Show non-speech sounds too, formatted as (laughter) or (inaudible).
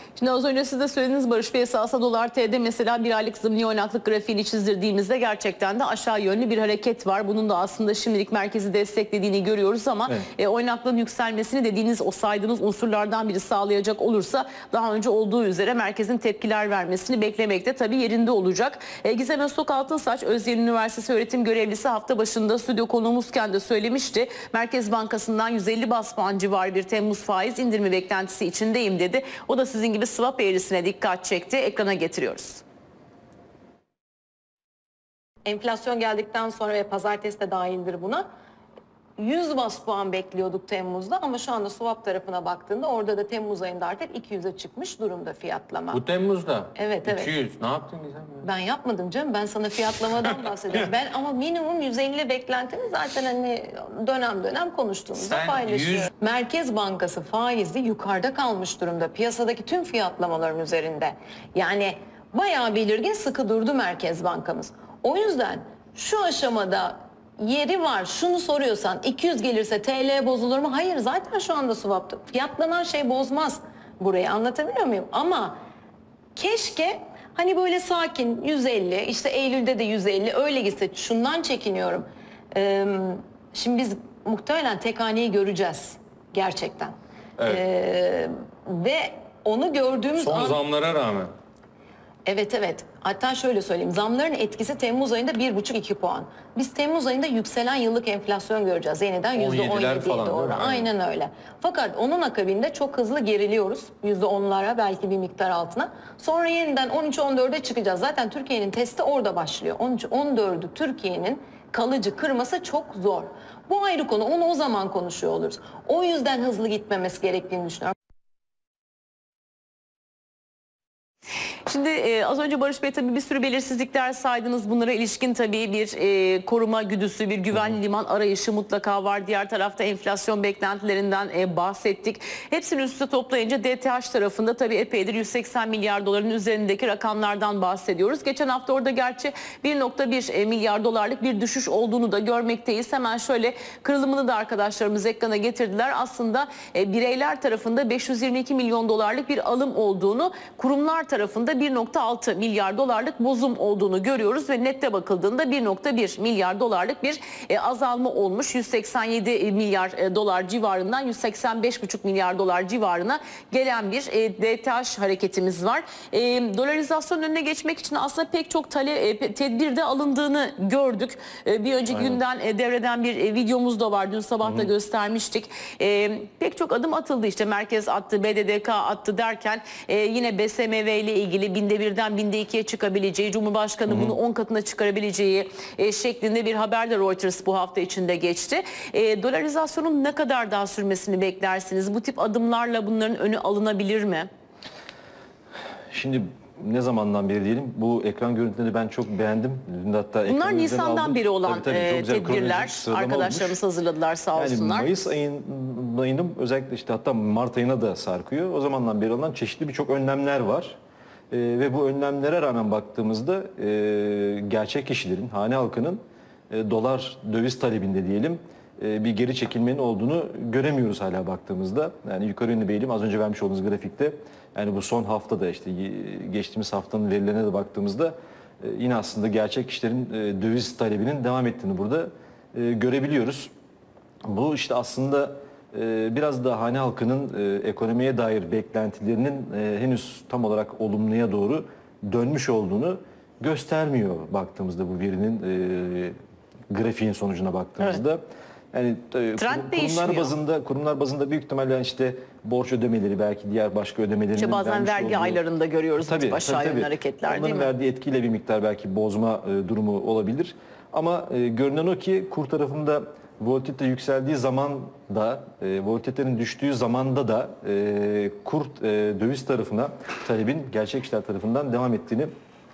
Şimdi az önce siz de söylediğiniz Barış Bey esasında dolar TL'de mesela bir aylık zımni oynaklık grafiğini çizdirdiğimizde gerçekten de aşağı yönlü bir hareket var. Bunun da aslında şimdilik merkezi desteklediğini görüyoruz ama Evet. e, oynaklığın yükselmesini dediğiniz o saydığınız unsurlardan biri sağlayacak olursa daha önce olduğu üzere merkezin tepkiler vermesini beklemekte tabii yerinde olacak. E, Gizem Öztok Altınsaç Özyeğin Üniversitesi öğretim görevlisi hafta başında stüdyo konuğumuzken de söylemişti. Merkez Bankası'ndan 150 bas puan civarı bir Temmuz faiz indirimi beklentisi içindeyim dedi. O da sizin gibi swap eğrisine dikkat çekti. Ekrana getiriyoruz. enflasyon geldikten sonra ve pazartesi de dahildir buna. 100 bas puan bekliyorduk Temmuz'da ama şu anda swap tarafına baktığında orada da Temmuz ayında artık 200'e çıkmış durumda fiyatlama. Bu Temmuz'da. Evet, evet. 200. Ne yaptın Gizem? ya? Ben yapmadım canım. Ben sana fiyatlamadan (laughs) bahsediyorum. Ben ama minimum 150 beklentimi zaten hani dönem dönem konuştuğumuzda Sen paylaşıyorum. 100 Merkez Bankası faizi yukarıda kalmış durumda. Piyasadaki tüm fiyatlamaların üzerinde. Yani bayağı belirgin sıkı durdu Merkez Bankamız. O yüzden şu aşamada yeri var. Şunu soruyorsan 200 gelirse TL bozulur mu? Hayır zaten şu anda swap'ta. Fiyatlanan şey bozmaz burayı anlatabiliyor muyum? Ama Keşke hani böyle sakin 150 işte Eylül'de de 150 öyle gitse şundan çekiniyorum. Ee, şimdi biz muhtemelen tek haneyi göreceğiz gerçekten. Evet. Ee, ve onu gördüğümüz Son an... zamlara rağmen. Evet evet. Hatta şöyle söyleyeyim. Zamların etkisi Temmuz ayında 1,5-2 puan. Biz Temmuz ayında yükselen yıllık enflasyon göreceğiz. Yeniden 17'ler %17'ye falan, değil doğru. Aynen öyle. Fakat onun akabinde çok hızlı geriliyoruz. %10'lara belki bir miktar altına. Sonra yeniden 13-14'e çıkacağız. Zaten Türkiye'nin testi orada başlıyor. 13-14'ü Türkiye'nin kalıcı kırması çok zor. Bu ayrı konu. Onu o zaman konuşuyor oluruz. O yüzden hızlı gitmemesi gerektiğini düşünüyorum. Şimdi e, az önce Barış Bey tabii bir sürü belirsizlikler saydınız. Bunlara ilişkin tabii bir e, koruma güdüsü, bir güvenli liman arayışı mutlaka var. Diğer tarafta enflasyon beklentilerinden e, bahsettik. Hepsini üst üste toplayınca DTH tarafında tabii epeydir 180 milyar doların üzerindeki rakamlardan bahsediyoruz. Geçen hafta orada gerçi 1.1 e, milyar dolarlık bir düşüş olduğunu da görmekteyiz. Hemen şöyle kırılımını da arkadaşlarımız ekrana getirdiler. Aslında e, bireyler tarafında 522 milyon dolarlık bir alım olduğunu, kurumlar tarafında 1.6 milyar dolarlık bozum olduğunu görüyoruz ve nette bakıldığında 1.1 milyar dolarlık bir e, azalma olmuş. 187 milyar e, dolar civarından 185,5 milyar dolar civarına gelen bir e, DTH hareketimiz var. E, dolarizasyon önüne geçmek için aslında pek çok tale, e, pe- tedbir de alındığını gördük. E, bir önceki günden e, devreden bir e, videomuz da var. Dün sabah da göstermiştik. E, pek çok adım atıldı işte merkez attı, BDDK attı derken e, yine BSMV ile ilgili binde birden binde ikiye çıkabileceği, Cumhurbaşkanı bunu 10 katına çıkarabileceği e, şeklinde bir haber de Reuters bu hafta içinde geçti. E, dolarizasyonun ne kadar daha sürmesini beklersiniz? Bu tip adımlarla bunların önü alınabilir mi? Şimdi ne zamandan beri diyelim bu ekran görüntüleri ben çok beğendim. Dün hatta Bunlar Nisan'dan aldım. beri olan Tabii tabii, e, tedbirler. Arkadaşlarımız olmuş. hazırladılar sağ Yani olsunlar. Mayıs ayın, ayının özellikle işte hatta Mart ayına da sarkıyor. O zamandan beri alınan çeşitli birçok önlemler var. Ee, ve bu önlemlere rağmen baktığımızda e, gerçek kişilerin, hane halkının e, dolar döviz talebinde diyelim e, bir geri çekilmenin olduğunu göremiyoruz hala baktığımızda. Yani yukarı yönlü eğilim az önce vermiş olduğunuz grafikte yani bu son haftada işte geçtiğimiz haftanın verilerine de baktığımızda e, yine aslında gerçek kişilerin e, döviz talebinin devam ettiğini burada e, görebiliyoruz. Bu işte aslında e, biraz da hane halkının e, ekonomiye dair beklentilerinin e, henüz tam olarak olumluya doğru dönmüş olduğunu göstermiyor baktığımızda bu verinin e, grafiğin sonucuna baktığımızda. Yani e, Trend kurum- değişmiyor. kurumlar bazında kurumlar bazında büyük ihtimalle işte borç ödemeleri belki diğer başka ödemelerinin İşte bazen vergi olduğu- aylarında görüyoruz bu tip aşağı yönlü hareketler Onların değil mi? verdiği etkiyle bir miktar belki bozma e, durumu olabilir. Ama e, görünen o ki kur tarafında volatilite yükseldiği zaman da, e, volatilitenin düştüğü zamanda da e, kur e, döviz tarafına talebin gerçek işler tarafından devam ettiğini